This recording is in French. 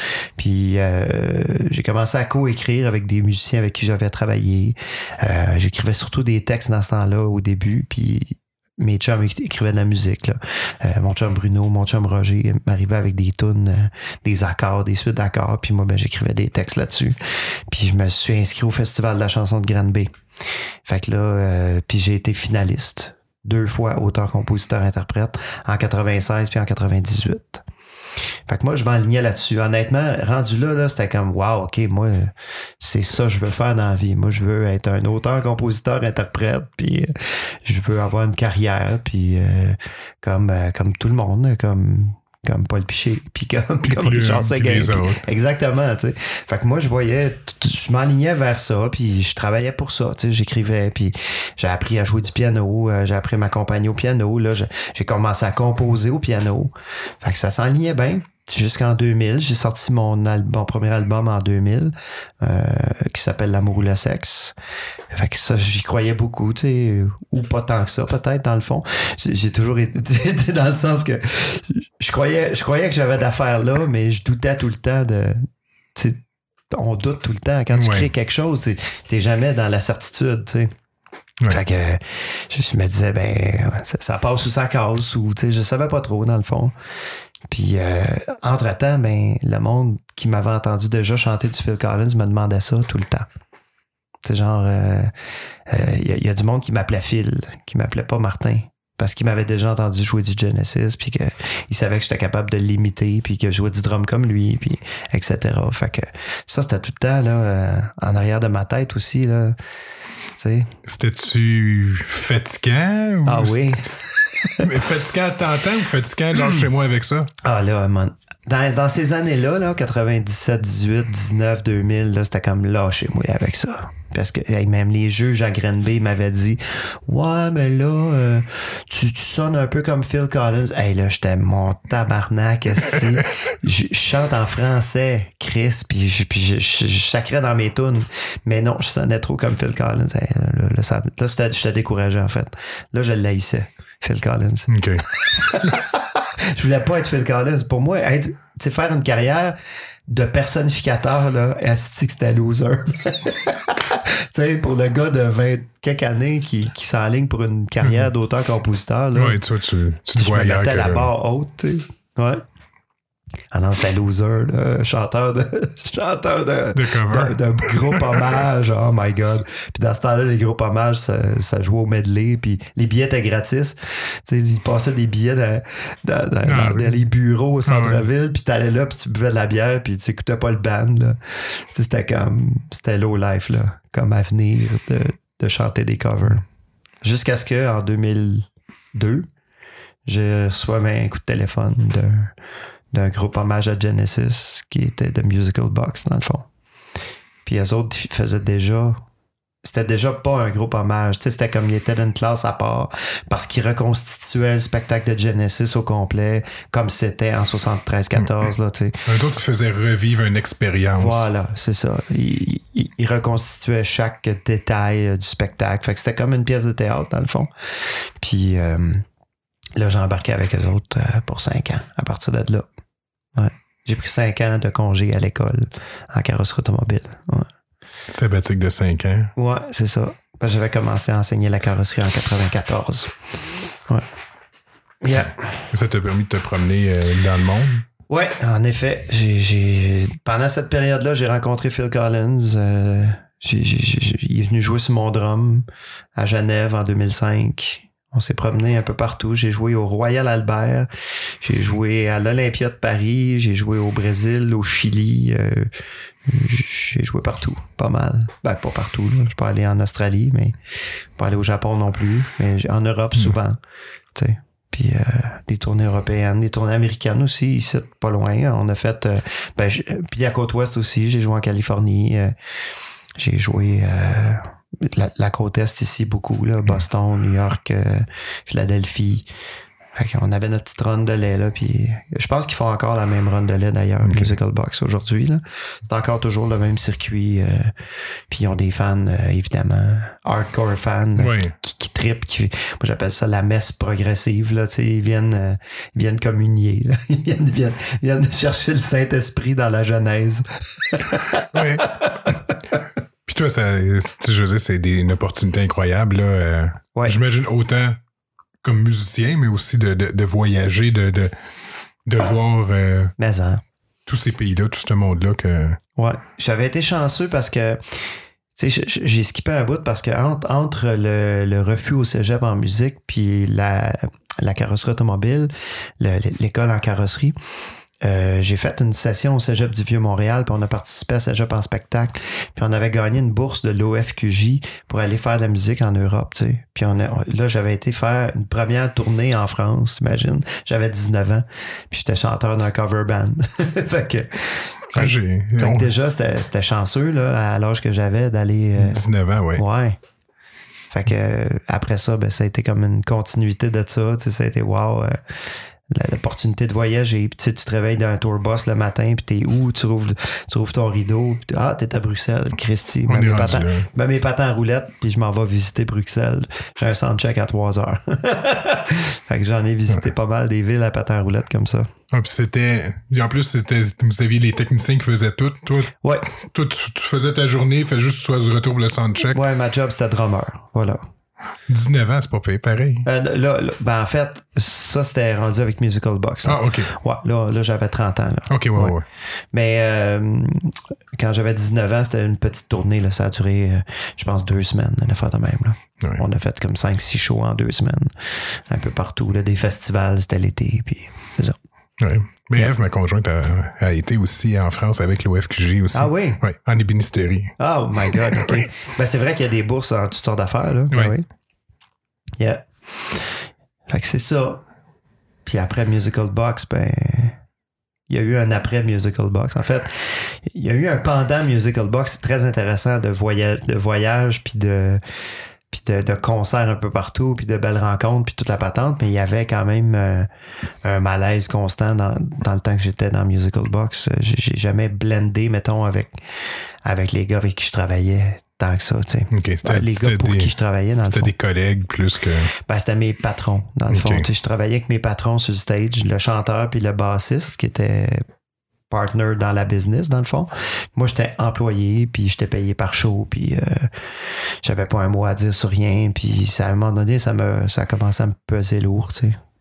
Puis euh, j'ai commencé à co-écrire avec des musiciens avec qui j'avais travaillé. Euh, J'écrivais surtout des textes dans ce temps-là au début, puis mes chums écrivaient de la musique. Là. Euh, mon chum Bruno, mon chum Roger m'arrivait avec des tunes, euh, des accords, des suites d'accords, puis moi, ben, j'écrivais des textes là-dessus. Puis je me suis inscrit au Festival de la chanson de Grande Bay. Fait que là, euh, puis j'ai été finaliste. Deux fois auteur, compositeur, interprète, en 96 puis en 98. Fait que moi, je m'alignais là-dessus. Honnêtement, rendu là, là c'était comme, wow, OK, moi, c'est ça que je veux faire dans la vie. Moi, je veux être un auteur, compositeur, interprète, puis euh, je veux avoir une carrière, puis euh, comme, euh, comme tout le monde, comme comme Paul Piché, puis comme, comme plus- Richard puis Seguin. puis-. Exactement, tu sais. Fait que moi, je voyais, je m'alignais vers ça, puis je travaillais pour ça, tu sais. J'écrivais, puis j'ai appris à jouer du piano, euh, j'ai appris à m'accompagner au piano. Là, j'ai commencé à composer au piano. Fait que ça s'enlignait bien. Jusqu'en 2000, j'ai sorti mon, album, mon premier album en 2000, euh, qui s'appelle L'amour ou le sexe. Fait que ça, j'y croyais beaucoup, tu sais, ou pas tant que ça, peut-être, dans le fond. J'ai toujours été, dans le sens que je croyais, je croyais que j'avais d'affaires là, mais je doutais tout le temps de, on doute tout le temps. Quand tu Ouais. crées quelque chose, t'es- t'es jamais dans la certitude, tu sais. Ouais. Fait que je me disais, ben, ça, ça passe ou ça casse, ou, tu sais, je savais pas trop, dans le fond. Puis, euh, entre-temps, ben, le monde qui m'avait entendu déjà chanter du Phil Collins me demandait ça tout le temps. C'est genre, il y, a- y a du monde qui m'appelait Phil, qui m'appelait pas Martin. Parce qu'il m'avait déjà entendu jouer du Genesis, puis qu'il savait que j'étais capable de l'imiter, puis que je jouais du drum comme lui, puis etc. Fait que ça, c'était tout le temps là, euh, en arrière de ma tête aussi. Là. C'était-tu fatigant? Ou ah oui. Mais fatigant à t'entendre ou fatigant, genre chez moi avec ça? Ah là, man. Dans, dans ces années-là, là, 97, 18, 19, 2000, là, c'était comme lâchez-moi avec ça. Parce que hey, même les juges à Granby m'avaient dit Ouais, mais là, euh, tu, tu sonnes un peu comme Phil Collins. Hey là, j'étais mon tabarnak, esti. Je je chante en français, Chris, puis je, puis je, je, je sacrais dans mes tunes. Mais non, je sonnais trop comme Phil Collins. Hey, là, là, là, j'étais découragé, en fait. Là, je l'haïssais, Phil Collins. OK. Je voulais pas être Phil Collins. Pour moi, être, tu sais, faire une carrière de personnificateur, là, asti que c'était loser. tu sais, pour le gars de 20 quelques années qui, qui s'enligne pour une carrière d'auteur-compositeur, là, Ouais, tu vois, tu, tu te je vois me ailleurs mettais que la barre haute, tu sais. Ouais. Ah non, c'était loser, là, chanteur de chanteur de, De de, de groupe hommage. Oh my god. Puis dans ce temps-là, les groupes hommages, ça, ça jouait au medley, puis les billets étaient gratis. Tu sais, ils passaient des billets dans, dans, dans- Ah dans oui. les bureaux au Ah centre-ville, puis t'allais là, puis tu buvais de la bière, puis tu écoutais pas le band, là. Tu sais, c'était comme, c'était low life, là, comme avenir de, de chanter des covers. Jusqu'à ce que, en 2002, je reçois un coup de téléphone d'un, d'un groupe hommage à Genesis qui était de Musical Box, dans le fond. Puis eux autres faisaient déjà. C'était déjà pas un groupe hommage. Tu sais, c'était comme ils étaient d'une classe à part parce qu'ils reconstituaient le spectacle de Genesis au complet, comme c'était en 73-14. Là, tu sais. Eux autres, ils faisaient revivre une expérience. Voilà, c'est ça. Ils, ils- ils reconstituaient chaque détail euh, du spectacle. Fait que c'était comme une pièce de théâtre, dans le fond. Puis euh, là, j'ai embarqué avec eux autres euh, pour cinq ans, à partir de là. Ouais. J'ai pris cinq ans de congé à l'école en carrosserie automobile. Ouais, Sabbatique de 5 ans. ouais c'est ça. Que J'avais commencé à enseigner la carrosserie en 94. Ouais. Yeah. Ça t'a permis de te promener euh, dans le monde? Ouais, en effet. J'ai, j'ai- Pendant cette période-là, j'ai rencontré Phil Collins. euh, il est venu jouer sur mon drum à Genève en 2005. On s'est promené un peu partout. J'ai joué au Royal Albert. J'ai joué à l'Olympia de Paris. J'ai joué au Brésil, au Chili. euh, j'ai joué partout, pas mal. Ben, pas partout. Là. Je suis pas allé en Australie, mais pas allé au Japon non plus. Mais en Europe, souvent. Tu sais. Puis euh, des tournées européennes, des tournées américaines aussi, ici, pas loin. On a fait... euh, ben, puis à Côte-Ouest aussi, j'ai joué en Californie. euh, j'ai joué... la, la côte Est ici beaucoup, là, Boston, New York, euh, Philadelphie. Fait qu'on avait notre petite run de lait, là, puis je pense qu'ils font encore la même run de lait, d'ailleurs, Ok. Musical Box, aujourd'hui, là. C'est encore toujours le même circuit, euh, puis ils ont des fans, euh, évidemment, hardcore fans, euh, Ouais. qui, qui trippent, qui, moi j'appelle ça la messe progressive, là, tu sais, ils viennent, euh, ils viennent communier, là. Ils viennent, ils viennent, ils viennent chercher le Saint-Esprit dans la Genèse. Ouais. Puis toi, ça, je veux dire, c'est une opportunité incroyable. Là, euh, Ouais. J'imagine autant comme musicien, mais aussi de, de, de voyager, de, de, de voir euh, Mais hein. tous ces pays-là, tout ce monde-là. que Ouais, j'avais été chanceux parce que j'ai skippé un bout parce que entre, entre le, le refus au cégep en musique puis la, la carrosserie automobile, le- l'école en carrosserie, euh, j'ai fait une session au Cégep du Vieux-Montréal, puis on a participé à Cégep en spectacle, puis on avait gagné une bourse de l'OFQJ pour aller faire de la musique en Europe, tu sais. Puis on a- là, j'avais été faire une première tournée en France, t'imagines. J'avais 19 ans, puis j'étais chanteur d'un cover band. fait que, Ah, fait que déjà, c'était chanceux, là, à l'âge que j'avais, d'aller... euh, 19 ans, ouais. Ouais. Fait que euh, après ça, ben, ça a été comme une continuité de ça. Tu sais, ça a été wow. euh, L'opportunité de voyager, puis tu sais, tu te réveilles d'un tour bus le matin, puis t'es où? Tu rouvres, tu rouvres ton rideau, puis ah, t'es à Bruxelles, Christy. Mes patins, mes patins en roulette, puis je m'en vais visiter Bruxelles. J'ai un soundcheck à 3 heures. fait que j'en ai visité pas mal des villes à patins en roulette comme ça. Ah, puis c'était. En plus, c'était. Vous aviez les techniciens qui faisaient tout. Toi, Ouais, toi tu, tu faisais ta journée, fais juste que tu sois de retour pour le soundcheck. ouais, ma job c'était drummer. Voilà. 19 ans, c'est pas payé pareil. Euh, là, là, ben en fait, ça c'était rendu avec Musical Box. là. Ah, ok. Ouais, là, là j'avais 30 ans. Là. Ok, ouais, ouais. ouais. Mais euh, quand j'avais 19 ans, c'était une petite tournée. Là, ça a duré, euh, je pense, deux semaines, une affaire de même. Là. Ouais. On a fait comme 5-6 shows en deux semaines. Un peu partout. Là, des festivals, c'était l'été. Puis Ouais. Mais ma conjointe, a, a été aussi en France avec l'OFQJ aussi. Ah oui? Oui, en ébénisterie. Oh my God, OK. ben, c'est vrai qu'il y a des bourses en sortes d'affaires. Là. Ouais. oui. Yeah. Fait que c'est ça. Puis après Musical Box, ben... Il y a eu un après Musical Box. En fait, il y a eu un pendant Musical Box très intéressant de voyage, de voyage puis de puis de, de concerts un peu partout, puis de belles rencontres, puis toute la patente, mais il y avait quand même euh, un malaise constant dans, dans le temps que j'étais dans Musical Box. J'ai jamais blendé, mettons, avec, avec les gars avec qui je travaillais tant que ça, tu sais. Ok, c'était les gars c'était pour des, qui je travaillais, dans le c'était fond. des collègues plus que. Ben, c'était mes patrons, dans le fond. Tu sais, je travaillais avec mes patrons sur le stage, le chanteur puis le bassiste qui était partner dans la business, dans le fond. Moi, j'étais employé, puis j'étais payé par show, puis euh, j'avais pas un mot à dire sur rien, puis ça, à un moment donné, ça, me, ça a commencé à me peser lourd, tu sais.